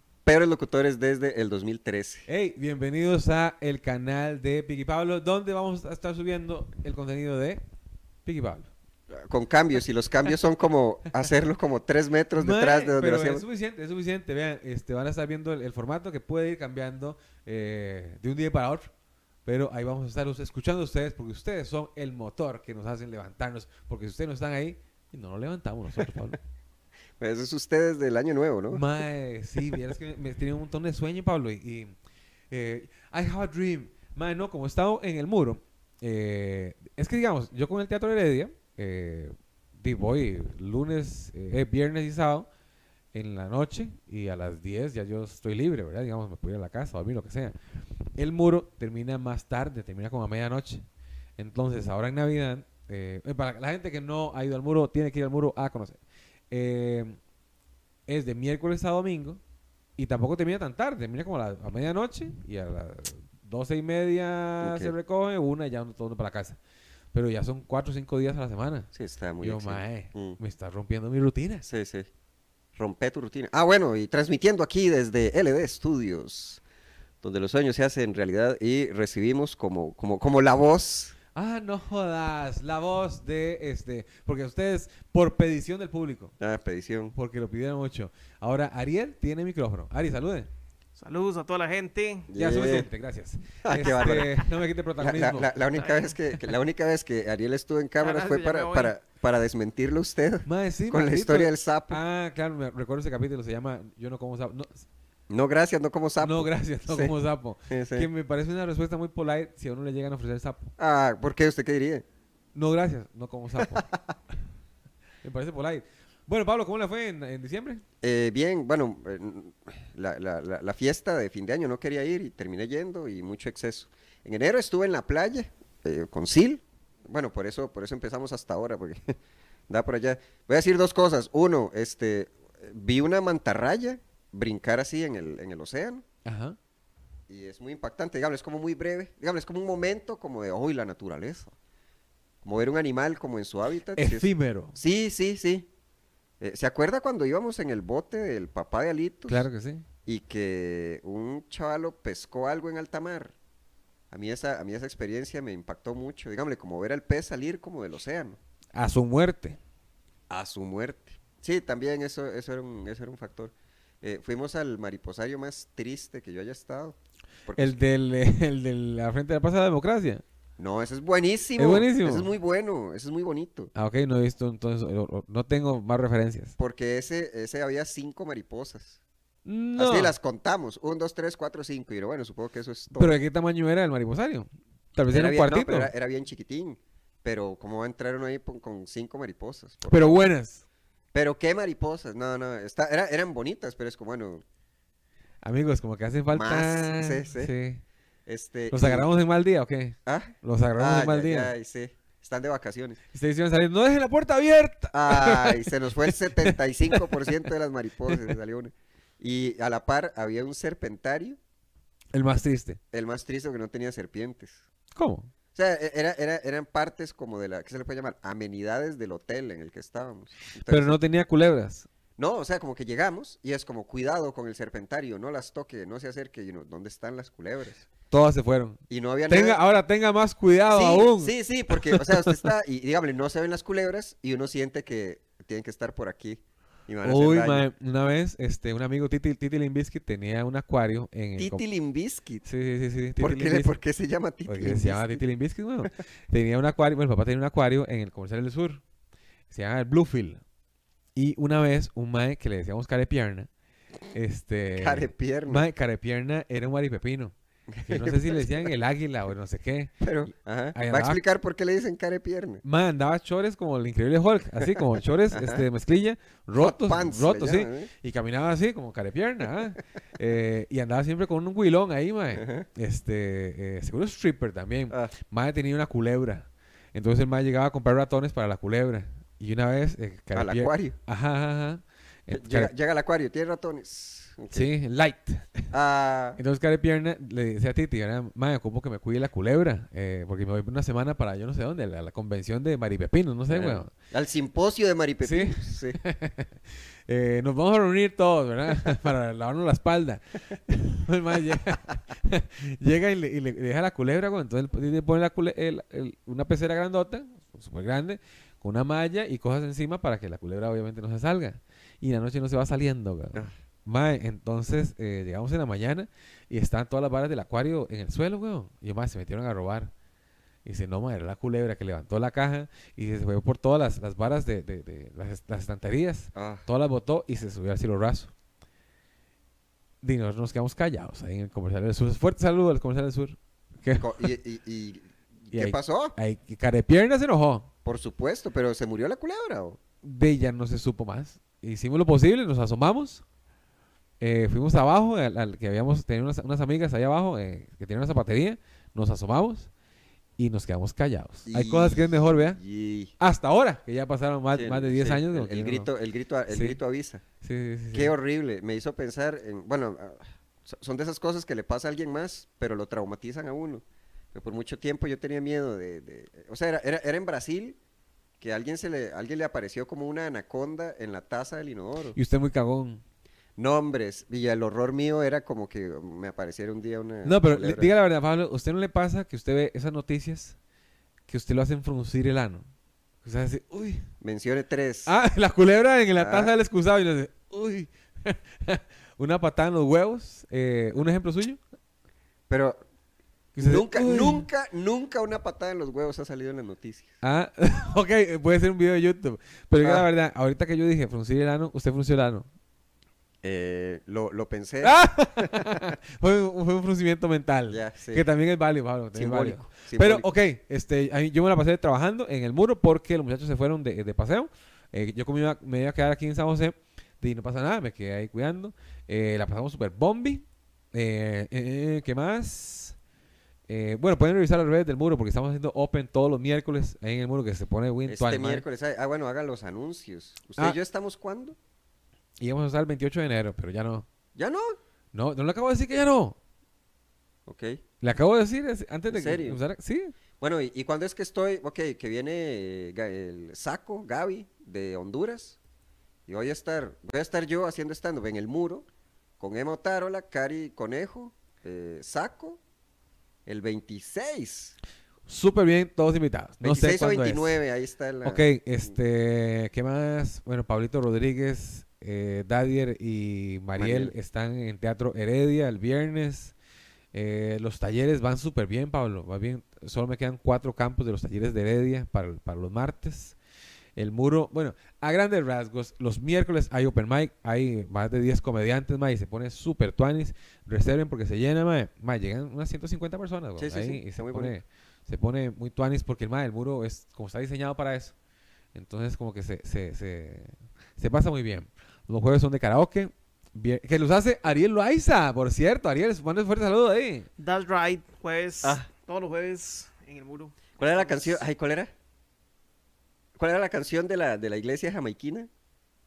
Pero locutores desde el 2013. Hey, bienvenidos a el canal de Piki Pablo, donde vamos a estar subiendo el contenido de Piki Pablo. Con cambios, y los cambios son como hacerlo como tres metros Pues detrás de donde Pero lo es hacíamos. suficiente, es suficiente. Vean, este, van a estar viendo el, el formato que puede ir cambiando eh, de un día para otro. Pero ahí vamos a estar us- escuchando a ustedes porque ustedes son el motor que nos hacen levantarnos. Porque si ustedes no están ahí, no nos levantamos nosotros, Pablo. Pero eso Pues, es ustedes del año nuevo, ¿no? Mae, sí, vieras que me tiene un montón de sueño, Pablo. Y, y, eh, I have a dream. Mae, no, como he estado en el muro, eh, es que digamos, yo con el Teatro Heredia, eh, di- voy lunes, eh, eh, viernes y sábado en la noche y a las 10 ya yo estoy libre, ¿verdad? Digamos, me puedo ir a la casa, dormir, lo que sea. El muro termina más tarde, termina como a medianoche. Entonces, ahora en Navidad, eh, eh, para la gente que no ha ido al muro, tiene que ir al muro a conocer. Eh, es de miércoles a domingo y tampoco termina tan tarde, termina como a, la- a medianoche y a las doce y media se Ok. recoge, una y ya uno- todo uno para la casa. Pero ya son cuatro o cinco días a la semana. Sí, está muy Yo, mae, excelente. Mm. me está rompiendo mi rutina. Sí, sí. Rompe tu rutina. Ah, bueno, y transmitiendo aquí desde LD Studios, donde los sueños se hacen realidad y recibimos como, como, como la voz. Ah, no jodas, la voz de este, porque ustedes, por petición del público, Ah, petición. porque lo pidieron mucho. Ahora, Ariel tiene micrófono. Ari, salude. Saludos a toda la gente. Ya Yeah. suficiente, gracias. Este, Ah, qué bárbaro. no me quite La, la- protagonismo. la- la única vez que, que- la única vez que Ariel estuvo en cámara Ah, Carajo, fue ya me para, voy. para, para desmentirlo a usted Mae, sí, con la maldito. historia del sapo. Ah, claro, me recuerdo ese capítulo, se llama Yo no como sapo. No, No, gracias, no como sapo. no, gracias, no Sí, como sapo. sí, sí. Que me parece una respuesta muy polite si a uno le llegan a ofrecer sapo. Ah, ¿por qué? ¿Usted qué diría? No, gracias, no como sapo. me parece polite. Bueno, Pablo, ¿cómo le fue en, en diciembre? Eh, bien, bueno, eh, n- la, la- la- la fiesta de fin de año no quería ir y terminé yendo y mucho exceso. En enero estuve en la playa eh, con Sil. Bueno, por eso, por eso empezamos hasta ahora, porque da por allá. Voy a decir dos cosas. Uno, este, vi una mantarraya brincar así en el, en el océano Ajá. y es muy impactante. Digamos, es como muy breve. Digamos, es como un momento como de, hoy la naturaleza. Como ver un animal como en su hábitat. sí es- Efímero. Sí, sí, sí. Eh, ¿Se acuerda cuando íbamos en el bote del papá de Alitos? Claro que sí. Y que un chavalo pescó algo en alta mar. A mí esa, a mí esa experiencia me impactó mucho. Dígame, como ver al pez salir como del océano. A su muerte. A su muerte. Sí, también eso, eso, era, un, eso era un factor. Eh, fuimos al mariposario más triste que yo haya estado. porque- El del, eh, el de la frente de la Plaza de la Democracia. No, ese es buenísimo. Es buenísimo. Ese es muy bueno, ese es muy bonito. Ah, ok, no he visto, entonces, o- o- no tengo más referencias. Porque ese, ese había cinco mariposas. No. Así las contamos. Un, dos, tres, cuatro, cinco. Y yo, bueno, supongo que eso es todo. Pero ¿de qué tamaño era el mariposario? Tal vez era, un bien, no, cuartito. pero pero, era, era bien chiquitín. Pero cómo entraron ahí pon- con, cinco mariposas. Por- buenas. Pero qué mariposas. No, no. está- era- eran bonitas, pero es como, bueno, Amigos, como que hace falta. Más, sí, sí. este... ¿Los y- agarramos en mal día o qué? Ah, Los agarramos ah, en mal ya, día. ya, y sí. Están de vacaciones. Y se hicieron salir, no dejen la puerta abierta. Ay, se nos fue el 75% de las mariposas. se salió una. Y a la par había un serpentario, El más triste. el más triste porque no tenía serpientes. ¿Cómo? O sea, e- era, era- eran partes como de la, ¿qué se le puede llamar? Amenidades del hotel en el que estábamos. Entonces, pero no tenía culebras. no, o sea, como que llegamos y es como, cuidado con el serpentario, no las toque, no se acerque, y uno, ¿dónde están las culebras? Todas se fueron. Y no había Tenga, nada. ahora tenga más cuidado sí, aún. sí, sí, porque, o sea, usted está, y dígame, no se ven las culebras y uno siente que tienen que estar por aquí y me van a hacer Uy, daño. mae, una vez, este, un amigo Titi, Titi Limbisky tenía un acuario en el com- Titi Limbiscuit. Sí, sí, sí, sí. Titi ¿Por qué, le- Limbisky. por qué se llama Titi Porque se llama Limbiscuit? Titi Limbisky, bueno. tenía un acuario, bueno, el papá tenía un acuario en el comercial del sur. Se llama el Bluefield. Y una vez, un mae que le decíamos carepierna, este... Carepierna. Mae, carepierna era un maripepino. Que no sé si le decían el águila o no sé qué. Pero, ajá, Ahí va a andaba. explicar por qué le dicen carepierna. Mae, andaba chores como el increíble Hulk, así como chores este, de mezclilla, Hot rotos, pants le rotos, sí. llaman, ¿eh? Y caminaba así, como carepierna. ¿ah? Eh, y andaba siempre con un huilón ahí, mae. Este, eh, seguro stripper también. Ah. Mae tenía una culebra. Entonces el mae llegaba a comprar ratones para la culebra. Y una vez... eh, Al Carepier- acuario. Ajá, ajá, ajá. Eh, Llega, Care- llega al acuario, tiene ratones. Ok. Sí, light. Ah, Entonces Carepierna le dice a Titi, ¿verdad? Mae, ¿cómo que me cuide la culebra? Eh, porque me voy una semana para yo no sé dónde, a la, la convención de Maripepino, no sé, ah, weón. Al simposio de Maripepín. Sí. Eh, nos vamos a reunir todos, ¿verdad? Para lavarnos la espalda. El mae llega, llega y, le, y le- le deja la culebra, güey. Entonces le le pone la cule- el- el- una pecera grandota, súper grande, con una malla y cosas encima para que la culebra obviamente no se salga. Y en la noche no se va saliendo, güey. Ah. Mae, entonces eh, llegamos en la mañana y están todas las varas del acuario en el suelo, güey. Y yo, mae, se metieron a robar. Y dice, no, mae, era la culebra que levantó la caja y se fue por todas las, las varas de, de- de las est- las estanterías. Ah, Todas las botó y se subió al cielo raso. Y nosotros nos quedamos callados ahí en el comercial del sur. Fuerte saludo al comercial del sur. Que co- y, y- y- ¿y Y qué ahí- pasó? ahí que Carepierna se enojó. Por supuesto, pero se murió la culebra. ¿o? De ella no se supo más. Hicimos lo posible, nos asomamos. eh, fuimos abajo, al, al que habíamos tenido unas, unas amigas ahí abajo eh, que tienen una zapatería. Nos asomamos y nos quedamos callados. Hay cosas que es mejor, vea. Y- Hasta ahora, que ya pasaron más, sí, más de sí, 10 años. El, como que el no- grito, el grito, el Sí. grito avisa. Sí, sí, sí, sí. Qué horrible. Me hizo pensar en, bueno, ah, so- son de esas cosas que le pasa a alguien más, pero lo traumatizan a uno. Que por mucho tiempo yo tenía miedo de, de- o sea, era, era, era en Brasil que alguien se le, alguien le apareció como una anaconda en la taza del inodoro. Y usted muy cagón. Nombres. Y el horror mío era como que me apareciera un día una. No, pero le- culebra. diga la verdad, Pablo, ¿usted no le pasa que usted ve esas noticias que usted lo hacen fruncir el ano? O sea, así, uy. Mencione tres. Ah, la culebra en la Ah. taza del excusado y le dice, uy. Una patada en los huevos. eh, ¿Un ejemplo suyo? Pero Que usted dice, nunca, "Uy". nunca, nunca una patada en los huevos ha salido en las noticias. Ah, ok, puede ser un video de YouTube. Pero diga la Ah. verdad, ahorita que yo dije fruncir el ano, usted frunció el ano. Eh, lo, lo pensé. ¡Ah! fue, un, fue un fruncimiento mental. Ya, sí. Que también es válido, Pablo. también es válido. Simbólico, Pero, simbólico. ok, este, ahí yo me la pasé trabajando en el muro porque los muchachos se fueron de, de paseo. Eh, yo como iba- me iba a quedar aquí en San José y no pasa nada, me quedé ahí cuidando. Eh, la pasamos súper bombi. Eh, eh, eh, ¿Qué más? Eh, bueno, pueden revisar las redes del muro porque estamos haciendo open todos los miércoles ahí en el muro que se pone Win Este miércoles. Ah, ah, bueno, haga los anuncios. ¿Usted ¿eh? Ah. y yo estamos cuándo? Y vamos a estar el 28 de enero, pero ya no. ¿Ya no? No, no le acabo de decir que ya no. Ok. Le acabo de decir es- antes ¿En de que serio? empezara- Sí, Bueno, ¿y, y cuándo es que estoy? Ok, que viene eh, Ga- el Saco, Gaby, de Honduras. Y voy a estar, voy a estar yo haciendo stand-up en el muro con Emma Otárola, Cari Conejo, eh, Saco, el 26. súper bien, todos invitados. No sé 26 o cuándo es. 29, ahí está la... Ok, este, ¿qué más? Bueno, Pablito Rodríguez, eh, Dadier y Mariel, Mariel. están en Teatro Heredia el viernes. Eh, los talleres van súper bien, Pablo. Va bien. Solo me quedan cuatro campos de los talleres de Heredia para, para los martes. El muro, bueno, a grandes rasgos, los miércoles hay open mic, hay más de 10 comediantes, mae, y se pone súper tuanis. Reserven porque se llena, mae. Mae, llegan unas 150 personas, Sí, weón, sí, ahí, sí, y está se muy pone, bonito. se pone muy tuanis porque el, mae, el muro es como está diseñado para eso. Entonces, como que se, se, se, se pasa muy bien. Los jueves son de karaoke, bien- que los hace Ariel Loaiza, por cierto. Ariel, mande un fuerte saludo ahí. That's right, jueves. Ah. Todos los jueves en el muro. ¿Cuál era la canción? Ay, ¿cuál era? ¿Cuál era la canción de la, de la iglesia jamaiquina?